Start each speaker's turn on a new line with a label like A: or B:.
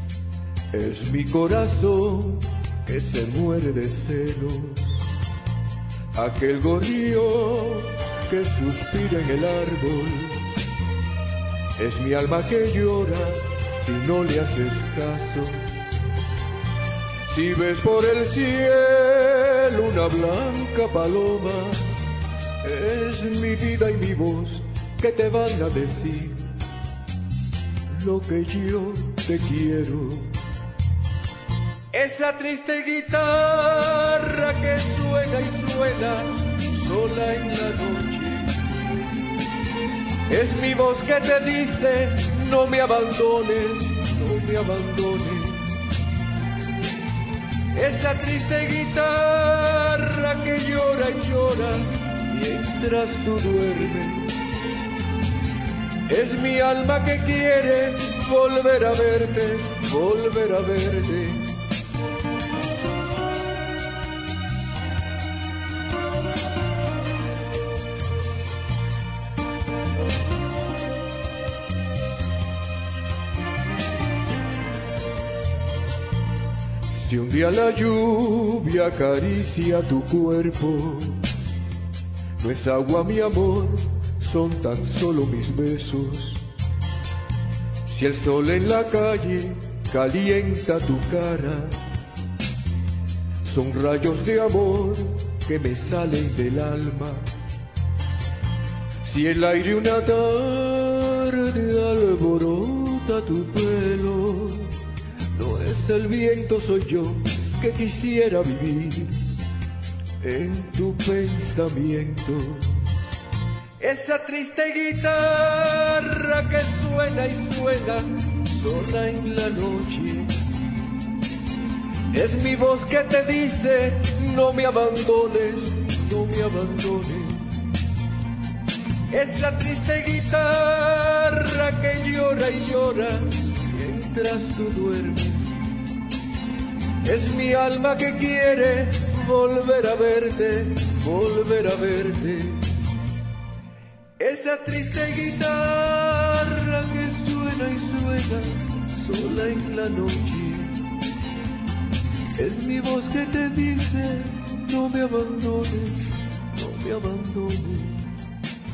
A: es mi corazón que se muere de celos. Aquel gorrión que suspira en el árbol, es mi alma que llora si no le haces caso. Si ves por el cielo una blanca paloma, es mi vida y mi voz que te van a decir lo que yo te quiero. Esa triste guitarra que suena y suena sola en la noche. Es mi voz que te dice, no me abandones, no me abandones. Esa triste guitarra que llora y llora mientras tú duermes es mi alma que quiere volver a verte, volver a verte. Si un día la lluvia acaricia tu cuerpo, no es agua mi amor, son tan solo mis besos. Si el sol en la calle calienta tu cara, son rayos de amor que me salen del alma. Si el aire una tarde alborota tu pelo, no es el viento, soy yo que quisiera vivir en tu pensamiento. Esa triste guitarra que suena y suena sola en la noche. Es mi voz que te dice, no me abandones, no me abandones. Esa triste guitarra que llora y llora mientras tú duermes. Es mi alma que quiere volver a verte, volver a verte. Esa triste guitarra que suena y suena sola en la noche. Es mi voz que te dice, no me abandones, no me abandones.